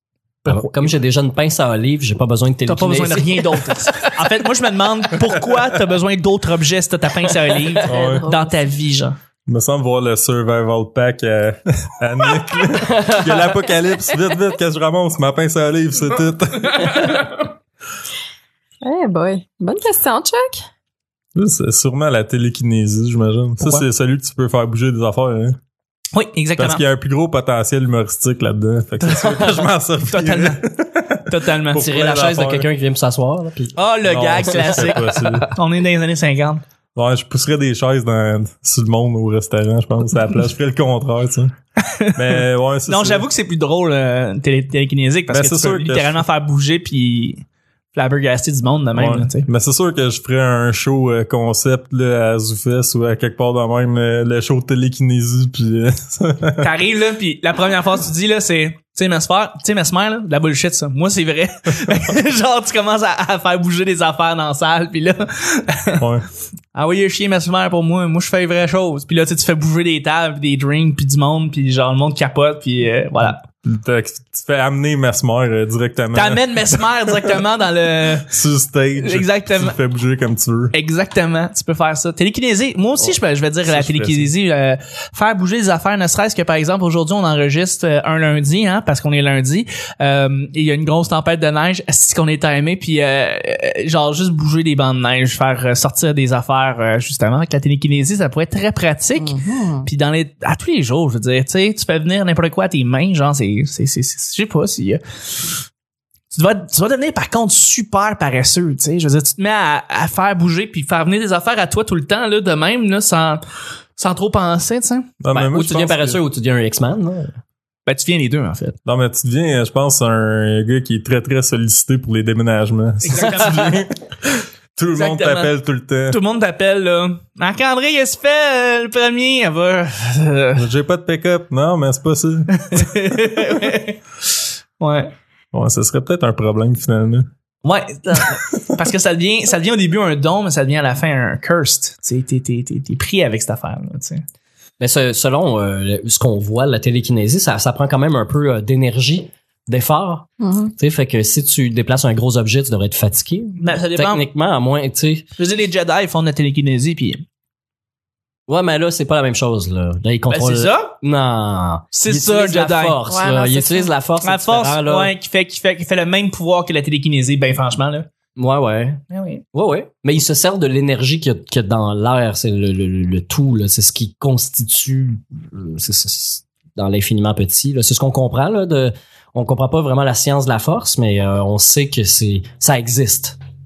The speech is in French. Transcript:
Alors, Comme j'ai déjà une pince à olive, j'ai pas besoin de T'as pas besoin de télékinésie. rien d'autre. en fait, moi, je me demande pourquoi t'as besoin d'autres objets si t'as ta pince à olive Ouais. dans ta vie, genre. Il me semble voir le survival pack à, à Nick. là. Il y a l'apocalypse. Vite, vite, que je ramasse ma pince à olive, c'est tout. Eh boy. Bonne question, Chuck. Là, C'est sûrement la télékinésie, j'imagine. Ça, Pourquoi? c'est celui que tu peux faire bouger des affaires. Hein? Oui, Parce exactement. qu'il y a un plus gros potentiel humoristique là-dedans. Fait que c'est sûr que je m'en servirais. Totalement. Totalement. Pour- Tirer la Plein chaise de d'affaires. quelqu'un qui vient me s'asseoir, là, puis Oh, le Non, gag ça, je serais classique. pas sûr. On est dans les années 50. Ouais, je pousserais des chaises dans, sur le monde au restaurant, je pense, à la place. Je ferais le contraire, tu sais. Mais ouais, c'est Non, ça. j'avoue que c'est plus drôle, euh, télé- télékinésique, parce Ben, que c'est tu peux sûr que littéralement faire bouger puis flabbergaster du monde de même, Ouais. là, tu sais. Mais c'est sûr que je ferais un show euh, concept là, à Zoufès ou à quelque part dans même euh, le show de télékinésie puis euh, T'arrives, là, puis la première phrase que tu dis, là, c'est... Tu sais, Mesmer, tu sais, Mesmer, là, de la bullshit, ça. Moi, c'est vrai. Genre, tu commences à, à faire bouger des affaires dans la salle, puis là, ouais. envoyez Ah chier Mesmer pour moi. Moi, je fais les vraies choses. Puis là, tu sais, tu fais bouger des tables, des drinks, puis du monde, puis genre, le monde capote, puis euh, voilà. T'as- tu fais amener Mesmer euh, directement T'amènes Mesmer directement dans le... sur stage. Tu Exactement. le fais bouger comme tu veux. Exactement, tu peux faire ça. Télékinésie, moi aussi, je, peux- je vais dire Oh, Ça, la je fais télékinésie, euh, faire bouger les affaires, ne serait-ce que par exemple, aujourd'hui, on enregistre euh, un lundi, hein, parce qu'on est lundi, euh, et il y a une grosse tempête de neige, c'est qu'on est timé, puis euh, euh, genre juste bouger des bandes de neige, faire euh, sortir des affaires, euh, justement, avec la télékinésie, ça pourrait être très pratique. Puis dans les à tous les jours, je veux dire, tu sais, tu fais venir n'importe quoi à tes mains, genre c'est c'est c'est c'est- je sais pas si euh, tu vas tu vas devenir par contre super paresseux, tu sais, je veux dire tu te mets à, à faire bouger puis faire venir des affaires à toi tout le temps là de même là sans sans trop penser, tu sais. Non, Ben, mais moi, ou je tu deviens pense que- paresseux ou tu deviens un X-Man. là. Ben tu viens les deux en fait. Non, mais tu deviens, euh, je pense, un gars qui est très très sollicité pour les déménagements. Exactement. tout le monde Exactement. t'appelle tout le temps. tout le monde t'appelle là. Marc-André, il se fait euh, le premier, elle va euh, J'ai pas de pick-up. Non, mais c'est pas ça. ouais. ouais. Bon, ce serait peut-être un problème finalement. Ouais, parce que ça devient, ça devient au début un don, mais ça devient à la fin un cursed. Tu sais, T'es, t'es, t'es, t'es pris avec cette affaire. Là, tu sais. Mais ce- selon euh, le- ce qu'on voit, la télékinésie, ça, ça prend quand même un peu euh, d'énergie, d'effort. Mhm. Tu sais, fait que si tu déplaces un gros objet, tu devrais être fatigué. Ben, ça dépend. Techniquement, à moins, tu sais. Je veux dire, les Jedi ils font de la télékinésie, puis Ouais, mais là, c'est pas la même chose, là. Là, ils Ben, contrôlent. c'est ça. Non. C'est Ils ça, utilisent la Jedi. force, Ouais, là. non, Ils c'est utilisent la force. La c'est force, différent, là. ouais, qui fait, qui fait, qui fait le même pouvoir que la télékinésie, ben franchement là. Ouais, ouais. Ouais, ouais. Mais ils se servent de l'énergie qu'il y, a- qu'il y a dans l'air. C'est le, le- le- le tout, là. C'est ce qui constitue. euh, c'est- c'est- c'est dans l'infiniment petit, là. C'est ce qu'on comprend, là. De, on comprend pas vraiment la science de la force, mais euh, on sait que c'est ça existe.